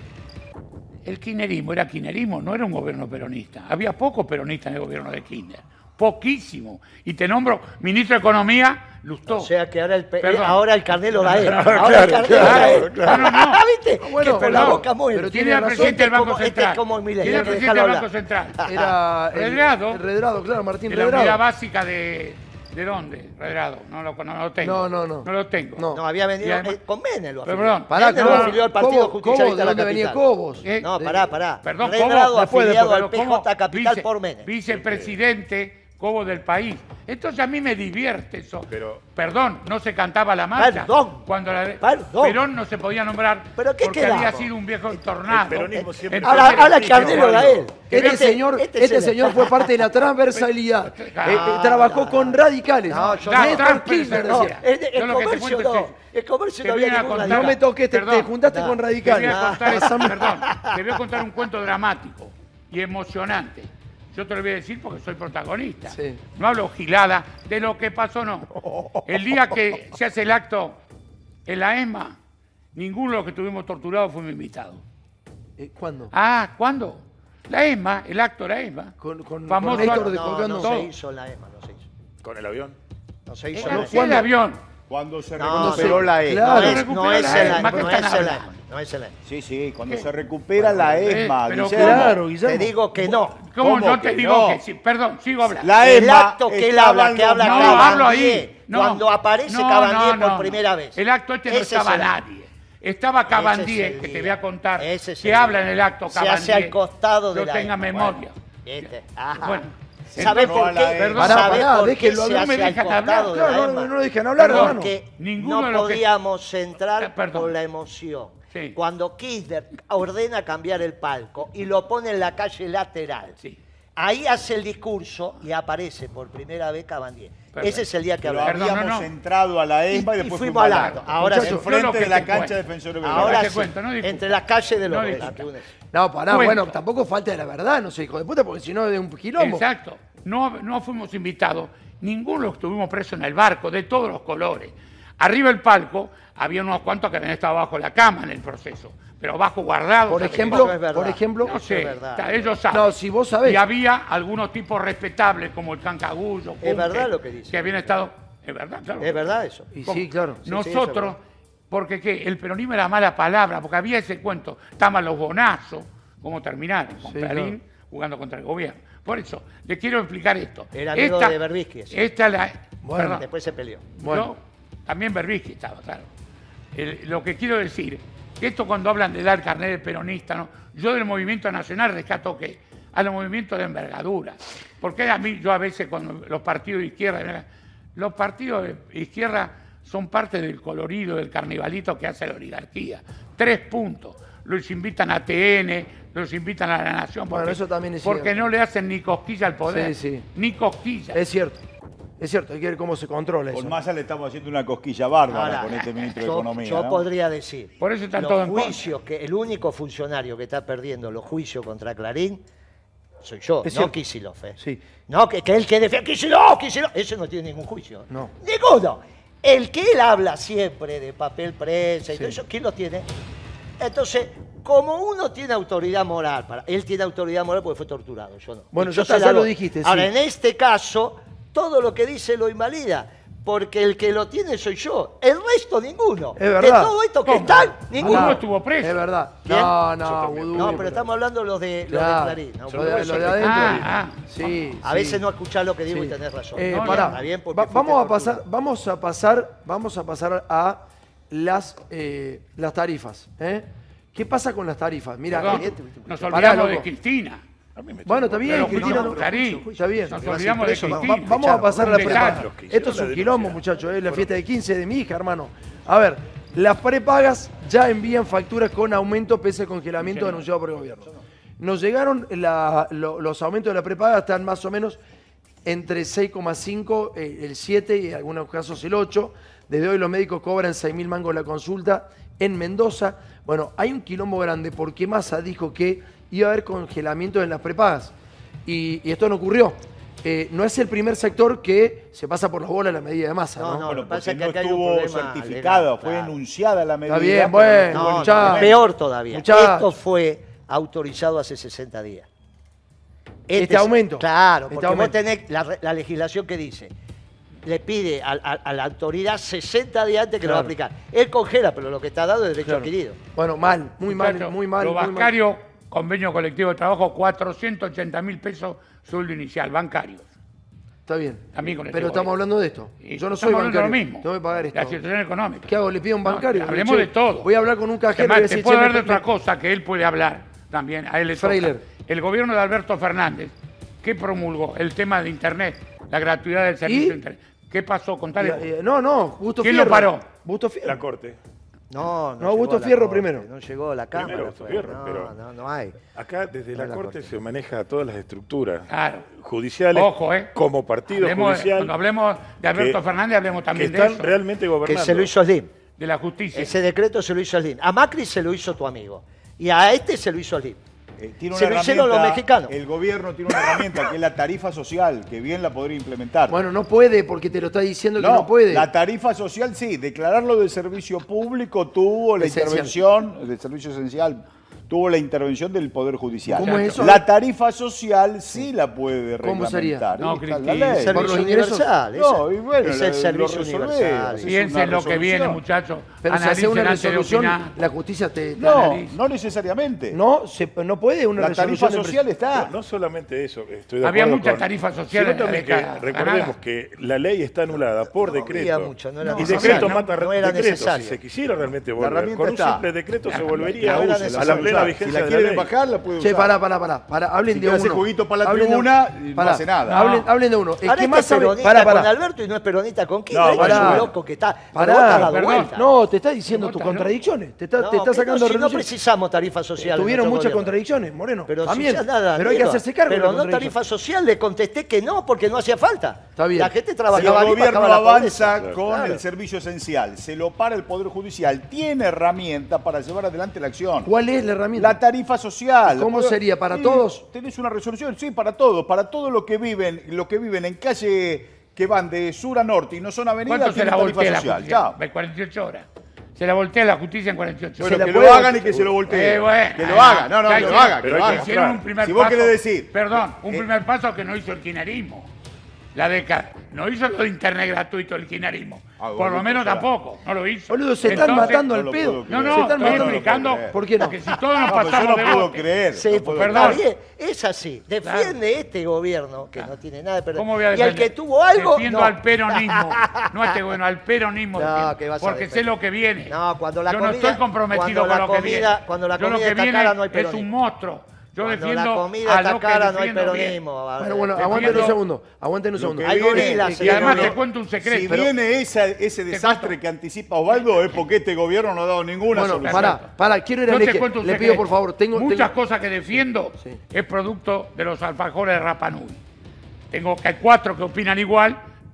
el kirchnerismo era kirchnerismo, no era un gobierno peronista. Había pocos peronistas en el gobierno de Kirchner, poquísimo. Y te nombro ministro de Economía, Lustó. O sea que ahora el, pe- Perdón. ahora el carnet lo da él. Claro, Ahora el claro, carnet lo da claro, claro. No, no, no. Ah, ¿Viste? Bueno, que por la boca muy. pero ¿Quién tiene razón. presidente del Este Banco este Central? como Milei, ¿Quién era hay el que presidente del Banco. Central? Era el- Redrado. el Redrado, claro, Martín De la unidad Redrado. básica de... ¿De dónde? Redrado. No lo, no lo tengo. No, no, no. No lo tengo. No. No, había venido además- eh, con Menem lo Pero, perdón, Pará, Menem no, lo no, afilió al Partido Cobo- Justicialista de ¿de la dónde venía. Cobos? Eh, No, pará, pará. Perdón, Redrado Cobo, después, afiliado después, al pero PJ Capital vice- por Menem. Vicepresidente Cobo del país. Entonces a mí me divierte eso. Pero- Perdón, no se cantaba la marcha. Perdón. Cuando la de- Perdón. Perón no se podía nombrar ¿Pero qué porque quedamos? había sido un viejo tornado. peronismo siempre Ahora, ahora el lo da él. Este, Este- señor, este este, es el- señor fue parte de la transversalidad. Eh, eh, trabajó con radicales. No, yo La no. El, el que te comercio no. es que- El comercio te no había a contar- No me toques, te, te juntaste No. con Te voy radicales. a contar, Pasame- perdón, te voy a contar un cuento dramático y emocionante. Yo te lo voy a decir porque soy protagonista. Sí. No hablo gilada de lo que pasó, no. El día que se hace el acto en la ESMA, ninguno de los que estuvimos torturados fuimos invitados. Eh, ¿Cuándo? Ah, ¿cuándo? La ESMA, el acto de la ESMA. Con- con- Famoso con de No, se hizo la EMA, no se hizo. Con el avión. No se hizo la sí, el avión. Cuando se No, recuperó sí. la EMA. Claro. No es, Recupera no es la el EMA, EMA, ¿qué no es el? EMA, no es el EMA. Sí, sí, cuando se recupera la Eh, ESMA, pero Guillermo. Claro, Guillermo. Te digo que no. ¿Cómo, ¿Cómo no te digo no? que sí? Perdón, sigo hablando. La El ESMA acto que él habla, que habla no, Cabandier, hablo ahí. No. cuando aparece No, Cabandier no, por no. primera vez. El acto este no estaba es el- nadie. Estaba Cabandier, el que te voy a contar, Ese es que el habla en el acto Se Cabandier. hace al costado de la tenga EMA. memoria. Ajá. Bueno, ¿Sabés No por qué? Pará, ¿Sabés pará, por qué déjenlo se hablar. No me dejan hablar, Claro, la no, no, no dejan hablar, Perdón. hermano. Porque Ninguno no los que- podíamos entrar Eh, perdón. por la emoción. Sí. Cuando Kirchner ordena cambiar el palco y lo pone en la calle lateral, Sí. Ahí hace el discurso y aparece por primera vez Cabandier. Perfecto. Ese es el día que. Perdón, habíamos no, no. entrado a la ESMA y, y después fuimos al acto. Ahora Muchachos, enfrente que de la cancha cuento. Defensor de Belgrano. Ahora sí. cuento, no. Entre las calles de los No. No, pará, Cuento. bueno, tampoco falta de la verdad, no sé, hijo de puta, porque si no es de un quilombo. Exacto. No, no fuimos invitados. Ninguno estuvimos presos en el barco, de todos los colores. Arriba del palco había unos cuantos que habían estado bajo la cama en el proceso, pero bajo guardados. Por ejemplo, es verdad. por ejemplo, No sé, es verdad. ellos saben. No, si vos sabés. Y había algunos tipos respetables como el Cancagullo. Cunque, verdad lo que dice. Que habían estado. Es verdad, claro. Es verdad eso. y Como sí, claro. sí, es Nosotros, porque ¿qué? el peronismo era mala palabra, porque había ese cuento, estaban los bonazos, cómo terminaron, con Sí, Clarín claro. jugando contra el gobierno. Por eso, le quiero explicar esto. Era amigo de Berbisky. Esta la, Bueno, perdón, Después se peleó. Bueno. También Berbisky estaba, claro. El- lo que quiero decir, que esto cuando hablan de dar carnet de peronista, ¿no? yo del movimiento nacional rescato que a los movimientos de envergadura. Porque a mí, yo a veces cuando los partidos de izquierda, los partidos de izquierda son parte del colorido, del carnivalito que hace la oligarquía. Tres puntos. Los invitan a TN, los invitan a la Nación. Bueno, porque- eso también es Porque cierto. no le hacen ni cosquilla al poder. Sí, sí. Ni cosquilla. Es cierto. Es cierto, hay que ver cómo se controla eso. Con Massa le estamos haciendo una cosquilla bárbara Ahora, con este ministro de Economía. yo ¿no? podría decir, Por eso están los todos en contra. juicios, que el único funcionario que está perdiendo los juicios contra Clarín soy yo, Es no. Kicillof. ¿eh? Sí. No, que, que él que defiende Kicillof, Kicillof, ese no tiene ningún juicio. No. Ninguno. El que él habla siempre de papel prensa y todo eso, ¿quién lo tiene? Entonces, como uno tiene autoridad moral, para, él tiene autoridad moral porque fue torturado, yo no. Bueno, yo ya lo dijiste, Ahora, sí. en este caso, todo lo que dice lo invalida. Porque el que lo tiene soy yo. El resto, ninguno. Es verdad. De todo esto que están, ninguno. Uno estuvo preso. Es verdad. ¿Quién? No, no, Vudú, No, pero estamos hablando de los de, los de Clarín. ¿no? lo de, lo de adentro. Ah, ah. Sí, A sí. veces no escuchás lo que digo Sí. y tenés razón. Eh, No, no, pará. está bien porque Va- fuiste vamos a pasar, vamos a pasar, vamos a pasar a las, eh, las tarifas. ¿eh? ¿Qué pasa con las tarifas? Mira, Perdón, nos pará, olvidamos Bueno, está bien, Cristina. no, no- Clarín, Está bien. Nos Va a olvidamos de ser preso, Cristina. va- Vamos a pasar a la prepaga. Esto es un quilombo, muchachos. Es la fiesta de 15 de mi hija, hermano. A ver, las prepagas ya envían facturas con aumento pese al congelamiento anunciado por el gobierno. Nos llegaron la- lo- los aumentos de la prepaga, están más o menos entre 6,5, eh, el 7 y en algunos casos el 8. Desde hoy los médicos cobran 6.000 mangos la consulta en Mendoza. Bueno, hay un quilombo grande porque Massa dijo que iba a haber congelamiento en las prepagas. Y, y esto no ocurrió. Eh, no es el primer sector que se pasa por la bola la medida de Massa, ¿no? No, no, Bueno, lo que pasa que no un estuvo certificada, fue claro. enunciada la medida. Está bien, bueno. No, peor todavía. Esto fue autorizado hace 60 días. Este aumento. Claro, Este porque aumento. vos tenés la, legislación que dice, le pide a, a- a la autoridad 60 días antes que lo va a aplicar. Él congela, pero lo que está dado es derecho Claro. adquirido. Bueno, mal, muy mal, muy mal. Los muy mal. Convenio colectivo de trabajo, 480 mil pesos sueldo inicial, bancarios. Está bien. También con este Pero estamos hablando de esto. Y Yo no soy hablando de bancario. lo mismo. Tengo que pagar esto. La situación económica. ¿Qué hago? ¿Le pido a un No, bancario? hablemos Che, de todo. Voy a hablar con un cajero y Además, te decir, puedo che, hablar de me- otra cosa que él puede hablar también. A él le toca. Freiler. El gobierno de Alberto Fernández, ¿qué promulgó? El tema de Internet, la gratuidad del servicio ¿Y? de Internet. ¿Qué pasó? Contale. vos. Eh, No, no, Busto ¿Quién Fierro. lo paró? Busto Fierro. La Corte. No, no. No, Augusto llegó a la Fierro Corte, primero. No llegó a la Cámara. Primero Augusto. Fierro, no, pero- no, no hay. Acá desde la, la corte, Corte. se maneja todas las estructuras Claro. judiciales Ojo, ¿eh? como partido Hablemos- judicial Cuando hablemos de Alberto que- Fernández, hablemos que también de están eso. realmente Que gobernando. se lo hizo Slim. De la justicia. Ese decreto se lo hizo Slim. A Macri se lo hizo tu amigo. Y a este se lo hizo Slim. Eh, tiene Se una lo hicieron los herramienta, mexicanos. El gobierno tiene una herramienta que es la tarifa social, que bien la podría implementar. Bueno, no puede porque te lo está diciendo que no puede. La tarifa social sí, declararlo de servicio público tuvo la Esencial. intervención, de servicio esencial, tuvo la intervención del Poder Judicial. ¿Cómo es eso? La tarifa social sí la puede ¿Cómo sería? reglamentar. No, Cristina. la ley. Por los universal. No, y bueno, es el lo servicio resolvés. universal. Piensen lo que viene, muchachos. Pero si hace una resolución, la justicia te... No, analiza. no necesariamente. No, se- no puede una la resolución... tarifa de social está. No, no solamente eso, estoy de Había muchas con- tarifas sociales sino que recordemos que la ley está anulada por No decreto. había mucho, no era y decreto mata no era decreto. necesario. Si se quisiera realmente volver, con un simple decreto se volvería a, la- uso, la- la vigencia Si la de la quieren ley. bajar, la puede Che, usar. pará, pará, pará. pará, hablen Si de quiere uno. hacer juguito para la Hablen de- tribuna, no hace nada. Hablen, hablen de uno. Es Ahora que este más es sabe... peronista Pará, con pará. Alberto y no es peronista con quién. No, Este es pará. un loco que está. pero Pará, perdón. vuelta. No, te está diciendo No, tus no. contradicciones. Te está, No, te está que sacando no, si no precisamos tarifa social. en Tuvieron muchas contradicciones, Moreno. Pero También. nada, pero hay que hacerse cargo de Pero las no contradicciones. tarifa social, le contesté que no, porque no hacía falta. Está bien. La gente Si el trabajaba bien, gobierno bajaba la avanza pobreza. con Claro. el servicio esencial, se lo para el Poder Judicial, tiene herramienta para llevar adelante la acción. ¿Cuál es la herramienta? La tarifa social. ¿Cómo La- sería? ¿Para Sí, todos? Tenés una resolución, sí, para todos, para todos los que viven, los que viven en calle que van de sur a norte y no son avenidas, ¿Cuánto se la voltea la social. justicia? Chao. En 48 horas. Se la voltea la justicia en 48 Bueno, la que puede lo hagan y que se lo volteen. Eh, bueno, que lo haga, no, no, ya que lo hicieron- haga, que pero lo hay que haga. Hicieron un primer Si vos paso. querés decir, Perdón, un eh, primer paso que no hizo el kirchnerismo. La década. No hizo lo de internet gratuito el kirchnerismo. Ah, Por lo menos claro. tampoco. No lo hizo. Boludo, se están Entonces- matando no al lo pedo. No, no, se están estoy matando. explicando. creer. ¿Por qué no? Porque si todos nos No, pues yo pasamos no de puedo bote. creer. Sí, no puedo perdón. es así. Defiende este gobierno, que no tiene nada de perder. ¿Cómo voy a y el defender? que tuvo algo. Defiendo no. al peronismo. No a este bueno, al peronismo. No, defiendo, que vas a porque sé lo que viene. No, cuando la Yo comida- no estoy comprometido cuando con la lo que comida- viene. cuando la Yo lo comida que está viene cara, no hay es un monstruo. Yo Cuando defiendo la comida a está cara, no hay defiendo bien. peronismo. Bueno, aguanten un segundo. Aguanten un segundo. Hay gorilas, Y además te cuento un secreto. Si pero- viene esa- ese desastre que anticipa Osvaldo es porque este gobierno no ha dado ninguna Bueno, solución. pará, pará, quiero ir Yo te eje. cuento un Le secreto. pido, por favor, tengo... Muchas tengo- cosas que defiendo Sí. es producto de los alfajores de Rapanui. Tengo que hay cuatro que opinan igual.